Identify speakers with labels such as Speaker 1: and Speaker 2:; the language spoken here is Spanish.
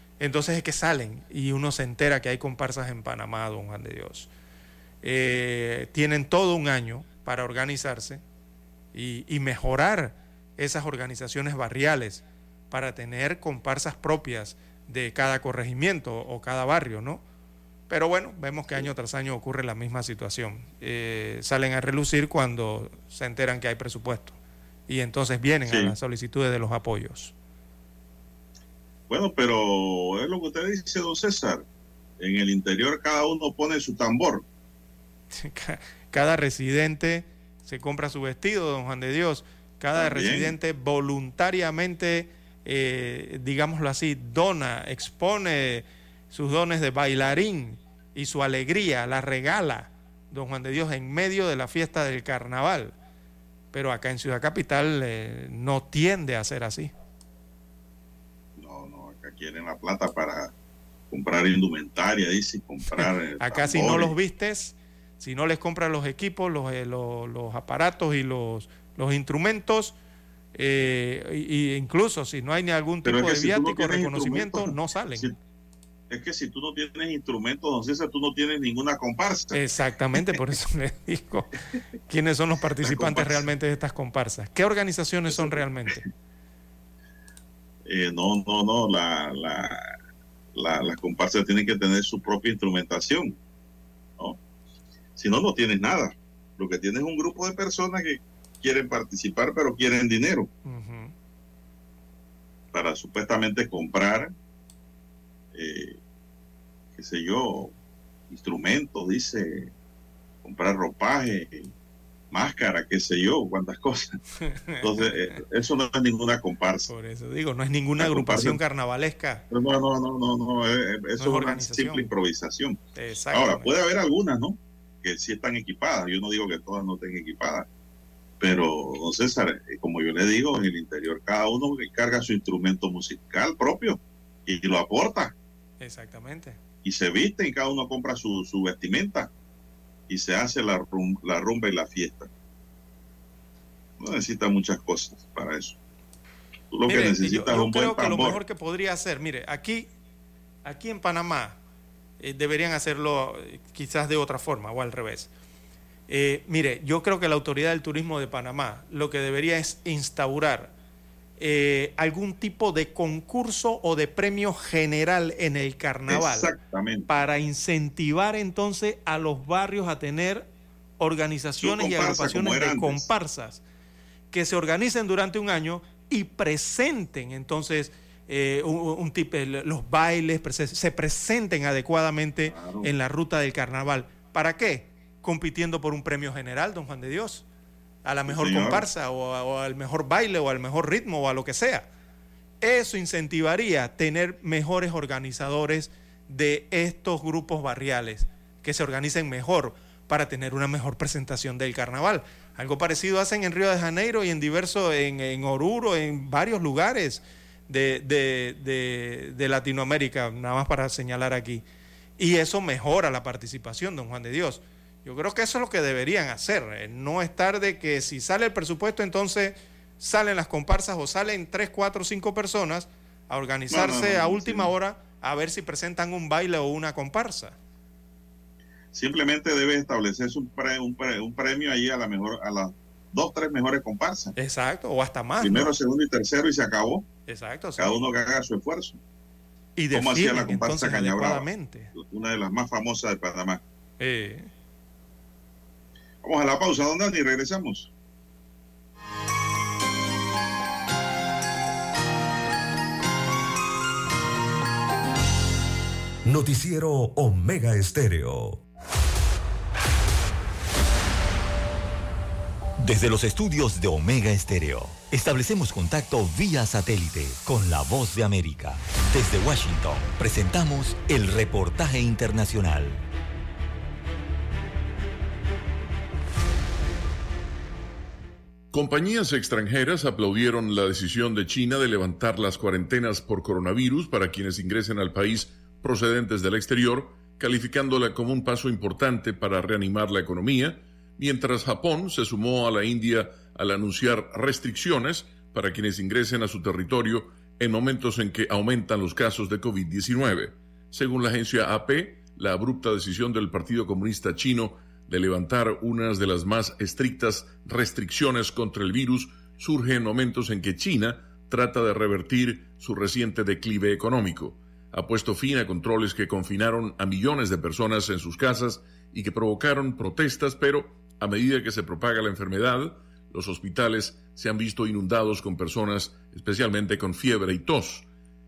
Speaker 1: entonces es que salen y uno se entera que hay comparsas en Panamá, don Juan de Dios. Eh, tienen todo un año para organizarse y, y mejorar esas organizaciones barriales para tener comparsas propias de cada corregimiento o cada barrio, ¿no? Pero bueno, vemos que año tras año ocurre la misma situación. Eh, salen a relucir cuando se enteran que hay presupuesto y entonces vienen a las solicitudes de los apoyos.
Speaker 2: Bueno, pero es lo que usted dice, don César. En el interior cada uno pone su tambor.
Speaker 1: Ca- Cada residente se compra su vestido, don Juan de Dios. Cada
Speaker 2: También.
Speaker 1: residente voluntariamente, eh, digámoslo así, dona, expone sus dones de bailarín y su alegría, la regala, don Juan de Dios, en medio de la fiesta del carnaval. Pero acá en Ciudad Capital eh, no tiende a ser así.
Speaker 2: No, no, quieren la plata para comprar indumentaria, dice, comprar. eh,
Speaker 1: Acá si no los vistes, si no les compras los equipos, los, eh, los, los aparatos y los, los instrumentos, eh, y, y incluso si no hay ni algún tipo
Speaker 2: Pero es que
Speaker 1: de
Speaker 2: si no
Speaker 1: viático,
Speaker 2: tienes
Speaker 1: reconocimiento, no salen.
Speaker 2: si- es que si tú no tienes instrumentos, don César, tú no tienes ninguna comparsa.
Speaker 1: Exactamente, por eso les digo quiénes son los participantes realmente de estas comparsas. ¿Qué organizaciones son realmente?
Speaker 2: Eh, no, no, no, la, la, la- las comparsas tienen que tener su propia instrumentación. ¿no? Si no, no tienes nada. Lo que tienes es un grupo de personas que quieren participar, pero quieren dinero para supuestamente comprar, eh, qué sé yo, instrumentos, dice, comprar ropaje, máscara, qué sé yo, cuántas cosas. Entonces, eh, eso no es ninguna comparsa.
Speaker 1: Por eso digo, no es ninguna
Speaker 2: La
Speaker 1: agrupación
Speaker 2: comparsa-
Speaker 1: carnavalesca.
Speaker 2: No, no, no, no, no, eh, eh, eso es, una simple improvisación. Ahora, puede haber algunas, ¿no? Que sí están equipadas. Yo no digo que todas no estén equipadas. Pero, don César, como yo le digo, en el interior cada uno carga su instrumento musical propio y lo aporta.
Speaker 1: Exactamente.
Speaker 2: Y se viste y cada uno compra su, su vestimenta y se hace la, rum- la rumba y la fiesta. No necesita muchas cosas para eso. Tú lo
Speaker 1: Mire,
Speaker 2: que
Speaker 1: yo,
Speaker 2: necesitas es
Speaker 1: yo
Speaker 2: un
Speaker 1: creo
Speaker 2: buen
Speaker 1: que lo mejor que podría hacer, mire, aquí, aquí en Panamá eh, deberían hacerlo eh, quizás de otra forma o al revés. Eh, mire, yo creo que la autoridad del turismo de Panamá lo que debería es instaurar eh, algún tipo de concurso o de premio general en el carnaval
Speaker 2: Exactamente.
Speaker 1: para incentivar entonces a los barrios a tener organizaciones y agrupaciones de comparsas que se organicen durante un año y presenten entonces eh, un, un tip- el- los bailes se presenten adecuadamente en la ruta del carnaval. ¿Para qué? Compitiendo por un premio general, don Juan de Dios. A la mejor comparsa o, a- o al mejor baile o al mejor ritmo o a lo que sea. Eso incentivaría tener mejores organizadores de estos grupos barriales, que se organicen mejor para tener una mejor presentación del carnaval. Algo parecido hacen en Río de Janeiro y en diversos, en, en Oruro, en varios lugares de, de- de- de Latinoamérica, nada más para señalar aquí. Y eso mejora la participación, don Juan de Dios. Yo creo que eso es lo que deberían hacer, eh, no estar de que si sale el presupuesto, entonces salen las comparsas o salen tres, cuatro, cinco personas a organizarse
Speaker 2: No, no, no,
Speaker 1: a última
Speaker 2: sí.
Speaker 1: hora a ver si presentan un baile o una comparsa.
Speaker 2: Simplemente debe establecerse un, pre- un, pre- un premio ahí a la mejor, a las dos, tres mejores comparsas.
Speaker 1: Exacto, o hasta más.
Speaker 2: Primero, segundo y tercero y se acabó.
Speaker 1: Exacto. sí.
Speaker 2: Cada uno que haga su esfuerzo.
Speaker 1: Y
Speaker 2: ¿Cómo hacía la
Speaker 1: definen
Speaker 2: comparsa
Speaker 1: entonces
Speaker 2: Caña Brava?
Speaker 1: adecuadamente.
Speaker 2: Una de las más famosas de Panamá.
Speaker 1: Eh,
Speaker 2: Vamos a la pausa, don Dani, y regresamos.
Speaker 3: Noticiero Omega Estéreo.
Speaker 4: Desde los estudios de Omega Estéreo, establecemos contacto vía satélite con la voz de América. Desde Washington, presentamos el reportaje internacional.
Speaker 5: Compañías extranjeras aplaudieron la decisión de China de levantar las cuarentenas por coronavirus para quienes ingresen al país procedentes del exterior, calificándola como un paso importante para reanimar la economía, mientras Japón se sumó a la India al anunciar restricciones para quienes ingresen a su territorio en momentos en que aumentan los casos de COVID-19. Según la agencia AP, la abrupta decisión del Partido Comunista Chino de levantar unas de las más estrictas restricciones contra el virus surge en momentos en que China trata de revertir su reciente declive económico. Ha puesto fin a controles que confinaron a millones de personas en sus casas y que provocaron protestas, pero a medida que se propaga la enfermedad, los hospitales se han visto inundados con personas, especialmente con fiebre y tos.